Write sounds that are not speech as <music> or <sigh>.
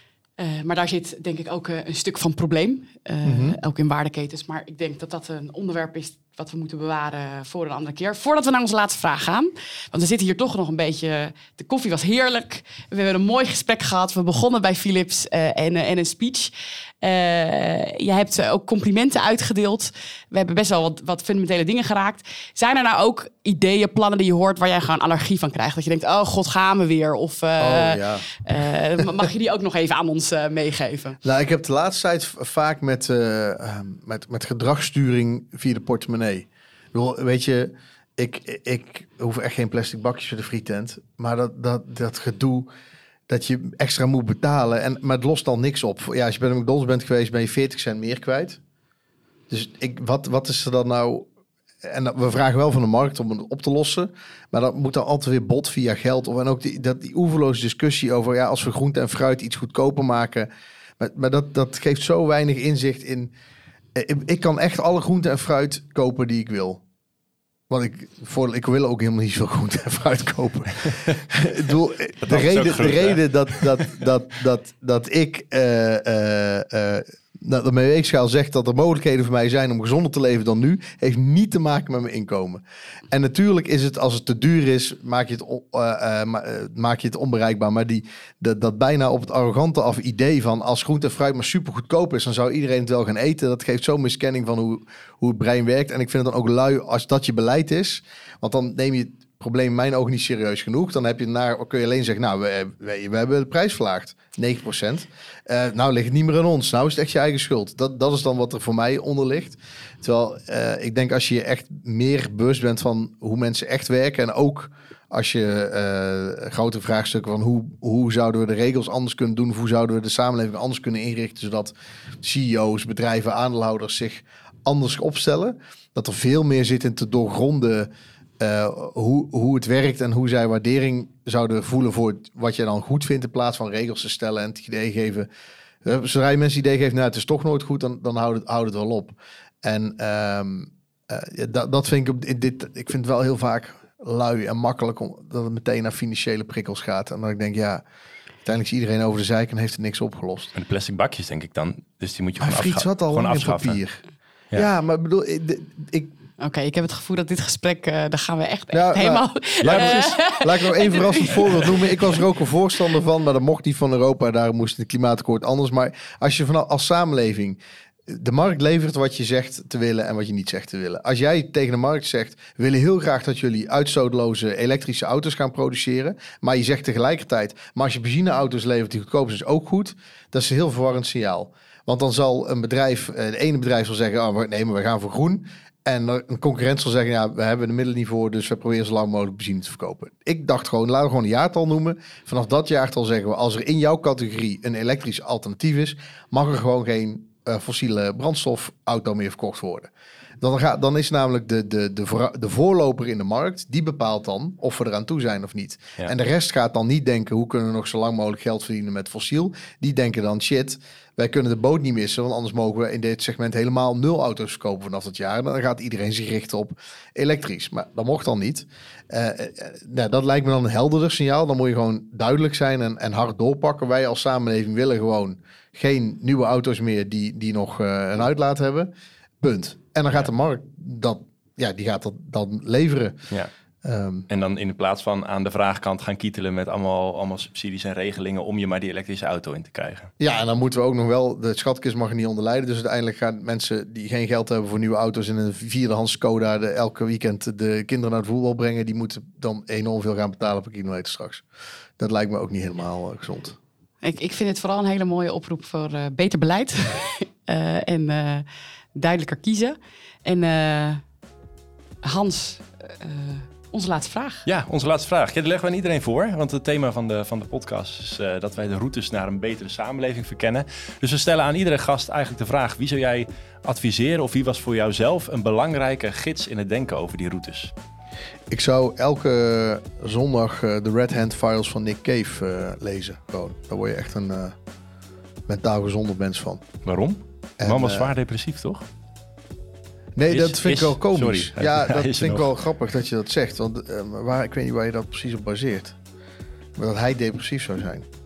Eh, maar daar zit denk ik ook eh, een stuk van probleem. eh, Ook in waardeketens. Maar ik denk dat dat een onderwerp is wat we moeten bewaren voor een andere keer. Voordat we naar onze laatste vraag gaan. Want we zitten hier toch nog een beetje... De koffie was heerlijk. We hebben een mooi gesprek gehad. We begonnen bij Philips en, en een speech. Eh, je hebt eh, ook complimenten uitgedeeld. We hebben best wel wat, wat fundamentele dingen geraakt. Zijn er nou ook ideeën, plannen die je hoort... waar jij gewoon allergie van krijgt? Dat je denkt, oh god, gaan we weer? Of eh, Oh, ja. mag je die ook nog even aan ons meegeven? <laughs> Nou, ik heb de laatste tijd vaak met, eh, ehm, met, met gedragssturing via de portemonnee. Bedoel, weet je, ik, ik hoef echt geen plastic bakjes voor de frietent. Maar dat, dat, dat gedoe dat je extra moet betalen. En, maar het lost dan niks op. Ja, als je bij de McDonald's bent geweest, ben je 40 cent meer kwijt. Dus ik, wat, wat is er dan nou... En we vragen wel van de markt om het op te lossen. Maar dat moet dan altijd weer bot via geld. Of en ook die, dat, die oeverloze discussie over... Ja, als we groente en fruit iets goedkoper maken... Maar, maar dat, dat geeft zo weinig inzicht in. eh, Ik, kan echt alle groenten en fruit kopen die ik wil. Want ik, voor, ik wil ook helemaal niet zo groente en <laughs> fruit kopen. ik bedoel, de reden, de reden dat, dat, dat, dat, dat ik eh, eh, eh, dat de weegschaal zegt dat er mogelijkheden voor mij zijn om gezonder te leven dan nu, heeft niet te maken met mijn inkomen. En natuurlijk is het, als het te duur is, maak je het, eh, eh, eh, maak je het onbereikbaar. Maar die, dat, bijna op het arrogante af idee van als groente en fruit maar super goedkoop is, dan zou iedereen het wel gaan eten. Dat geeft zo'n miskenning van hoe, hoe het brein werkt. En ik vind het dan ook lui als dat je beleid is. Want dan neem je probleem in mijn ogen niet serieus genoeg. Dan heb je naar, kun je alleen zeggen, nou, we, we, hebben de prijs verlaagd. 9%. Eh, nou ligt het niet meer aan ons. Nou is het echt je eigen schuld. Dat, dat is dan wat er voor mij onder ligt. Terwijl eh, ik denk als je je echt meer bewust bent van hoe mensen echt werken. En ook als je eh grote vraagstukken van hoe, hoe zouden we de regels anders kunnen doen. Hoe zouden we de samenleving anders kunnen inrichten. Zodat CEO's, bedrijven, aandeelhouders zich anders opstellen. Dat er veel meer zit in te doorgronden eh, hoe, hoe het werkt en hoe zij waardering zouden voelen voor wat je dan goed vindt in plaats van regels te stellen en het idee geven. Eh, Zodra je mensen het idee geeft, nou het is toch nooit goed, dan, dan houdt het, houdt het wel op. En ehm, eh, dat, dat vind ik op dit. Ik vind het wel heel vaak lui en makkelijk om dat het meteen naar financiële prikkels gaat. En dan ik denk, ja, uiteindelijk is iedereen over de zeik en heeft het niks opgelost. En de plastic bakjes, denk ik dan. Dus die moet je Maar gewoon, afscha- zat al gewoon afschaffen. papier. Ja. Ja. maar ik bedoel, ik, ik, Oké, ik heb het gevoel dat dit gesprek, eh daar gaan we echt, echt Ja, nou, helemaal... Laat Eh, ik, <laughs> laat ik nog <laughs> één verrassend voorbeeld noemen. Ik was er ook een voorstander van, maar dat mocht niet van Europa. Daar moest het klimaatakkoord anders. Maar als je vanaf als samenleving de markt levert wat je zegt te willen en wat je niet zegt te willen. Als jij tegen de markt zegt, we willen heel graag dat jullie uitstootloze elektrische auto's gaan produceren. Maar je zegt tegelijkertijd, maar als je benzineauto's levert die goedkoop zijn, is ook goed. Dat is een heel verwarrend signaal. Want dan zal een bedrijf, eh, de ene bedrijf zal zeggen, oh, nee, maar we gaan voor groen. En een concurrent zal zeggen, ja, we hebben de middelen niet voor, dus we proberen zo lang mogelijk benzine te verkopen. Ik dacht gewoon, laten we gewoon een jaartal noemen. Vanaf dat jaartal zeggen we, als er in jouw categorie een elektrisch alternatief is, mag er gewoon geen eh, fossiele brandstofauto meer verkocht worden. Dan, gaat, dan is namelijk de, de, de, voor- de voorloper in de markt, die bepaalt dan of we eraan toe zijn of niet. Ja. En de rest gaat dan niet denken, hoe kunnen we nog zo lang mogelijk geld verdienen met fossiel. Die denken dan, shit, wij kunnen de boot niet missen, want anders mogen we in dit segment helemaal nul auto's verkopen vanaf dat jaar. En dan gaat iedereen zich richten op elektrisch. Maar dat mocht dan niet. Eh, eh, eh, nou, dat lijkt me dan een helderder signaal. Dan moet je gewoon duidelijk zijn en, en hard doorpakken. Wij als samenleving willen gewoon geen nieuwe auto's meer die, die nog een uitlaat hebben. Punt. En dan gaat de markt dat, ja, die gaat dat dan leveren. Ja. Ehm, En dan in plaats van aan de vraagkant gaan kietelen met allemaal, allemaal subsidies en regelingen om je maar die elektrische auto in te krijgen. ja, en dan moeten we ook nog wel, de schatkist mag er niet onder lijden. Dus uiteindelijk gaan mensen die geen geld hebben voor nieuwe auto's in een vierdehands Skoda de, elke weekend de kinderen naar het voetbal brengen. Die moeten dan enorm veel gaan betalen per kilometer straks. Dat lijkt me ook niet helemaal eh, gezond. Ik, ik vind het vooral een hele mooie oproep voor eh, beter beleid. <laughs> Eh, en eh, duidelijker kiezen. En eh, Hans, eh, onze laatste vraag. Ja, onze laatste vraag. Ja, die leggen we aan iedereen voor. Want het thema van de, van de podcast is eh, dat wij de routes naar een betere samenleving verkennen. Dus we stellen aan iedere gast eigenlijk de vraag: wie zou jij adviseren of wie was voor jou zelf een belangrijke gids in het denken over die routes? Ik zou elke zondag eh, de Red Hand Files van Nick Cave eh, lezen. Gewoon. Daar word je echt een eh, mentaal gezonder mens van. Waarom? En, man was zwaar depressief, toch? Nee, Is- dat vind is- ik wel komisch. sorry, ja, <laughs> dat vind ik wel grappig dat je dat zegt. Want eh, waar, ik weet niet waar je dat precies op baseert. Maar dat hij depressief zou zijn.